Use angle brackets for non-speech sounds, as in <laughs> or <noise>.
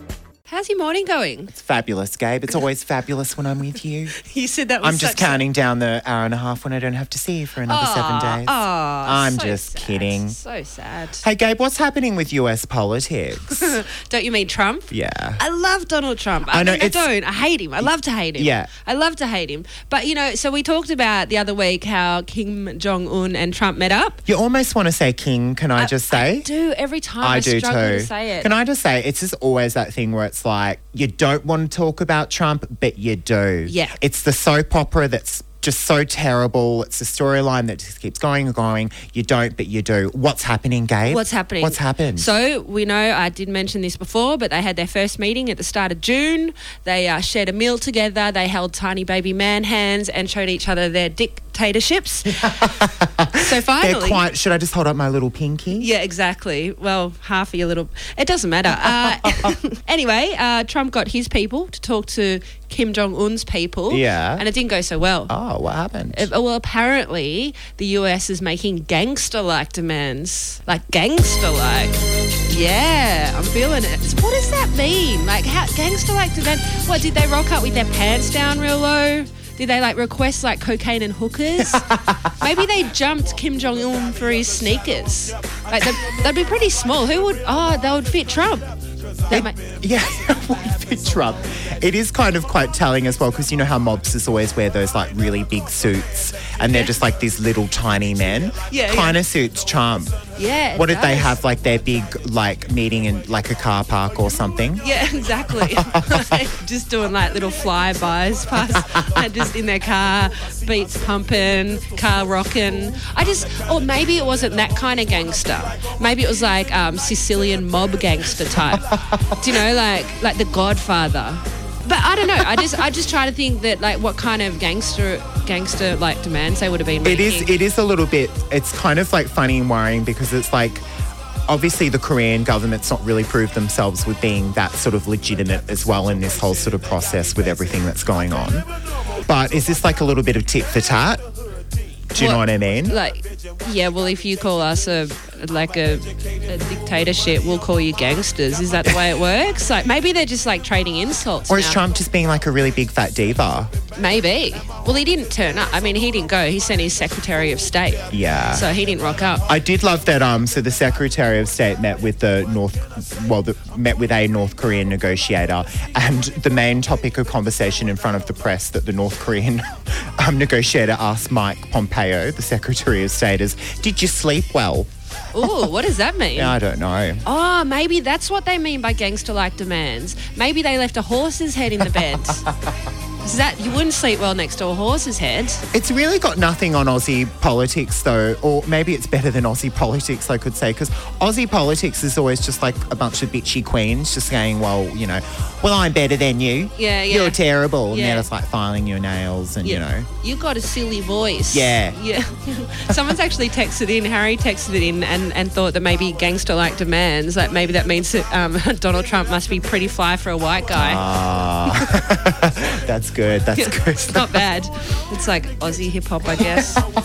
How's your morning going? It's fabulous, Gabe. It's always fabulous when I'm with you. <laughs> You said that was I'm just such- counting down the hour and a half when I don't have to see you for another seven days. I'm so just sad, kidding. So sad. Hey, Gabe, what's happening with <laughs> US politics? Don't you mean Trump? yeah. I love Donald Trump. I, I know, mean, I it's- don't. I hate him. I love to hate him. Yeah. I love to hate him. But you know, so we talked about the other week how Kim Jong Un and Trump met up. You almost want to say king, can I, just say? I do every time. I, I do struggle too. to say it. Can I just say it's just always that thing where it's like you don't want to talk about Trump, but you do. Yeah. It's the soap opera that's just so terrible. It's the storyline that just keeps going and going. You don't, but you do. What's happening, Gabe? What's happening? What's happened? So we know I did mention this before, but they had their first meeting at the start of June. They uh, shared a meal together. They held tiny baby man hands and showed each other their <laughs> dictatorships. so finally, They're quite. Should I just hold up my little pinky? Yeah, exactly. Well, half of your little. It doesn't matter. Uh, <laughs> anyway, uh, Trump got his people to talk to Kim Jong Un's people. Yeah. And it didn't go so well. Oh, what happened? Uh, Well, apparently, the US is making gangster like demands. Like, gangster like. Yeah, I'm feeling it. What does that mean? Like, how gangster like demand? What, did they rock up with their pants down real low? Did they like request like cocaine and hookers? <laughs> Maybe they jumped Kim Jong Un for his sneakers. Like they'd, they'd be pretty small. Who would? Oh, they would fit Trump. That might, <laughs> Yeah, would be Trump. It is kind of quite telling as well because you know how mobsters always wear those like really big suits and they're just like these little tiny men. Yeah, Kind of suits Trump. yeah. it What did they does. have? Like their big like meeting in like a car park or something? Yeah, <laughs> exactly. just doing like little flybys past, <laughs> like just in their car, beats pumping, car rocking. I just, or maybe it wasn't that kind of gangster. Maybe it was like um, Sicilian mob gangster type. Do you know, like like the Godfather. But I don't know. I just I just try to think that like what kind of gangster gangster like demands they would have been. It Making. is. It is a little bit. It's kind of like funny and worrying because it's like. Obviously, the Korean government's not really proved themselves with being that sort of legitimate as well in this whole sort of process with everything that's going on. But is this like a little bit of tit for tat? Do you know Well, what I mean? like yeah well if you call us a like a, a dictatorship we'll call you gangsters is that the way it works like maybe they're just like trading insults Or is now. Trump just being like a really big fat diva? maybe well he didn't turn up i mean he didn't go he sent his secretary of state Yeah. so he didn't rock up I did love that. Um, so the Secretary of State met with the North, well, the, met with a North Korean negotiator, and the main topic of conversation in front of the press that the North Korean <laughs> um, negotiator asked Mike Pompeo, the Secretary of State, is, "Did you sleep well?" Ooh, what does that mean I don't know. Oh, maybe that's what they mean by gangster-like demands. Maybe they left a horse's head in the <laughs> bed. Is that you wouldn't sleep well next to a horse's head? It's really got nothing on Aussie politics, though, or maybe it's better than Aussie politics, I could say, because Aussie politics is always just like a bunch of bitchy queens just saying, well, you know, well, I'm better than you. Yeah, yeah. You're terrible. And Yeah. they're just like filing your nails and, you know. You got a silly voice. Yeah. Yeah. <laughs> Someone's actually texted in, Harry texted in and, and thought that maybe gangster like demands, like maybe that means that um, <laughs> Donald Trump must be pretty fly for a white guy. That's good. That's <laughs> good. <laughs> it's not bad. It's like Aussie hip hop, I guess.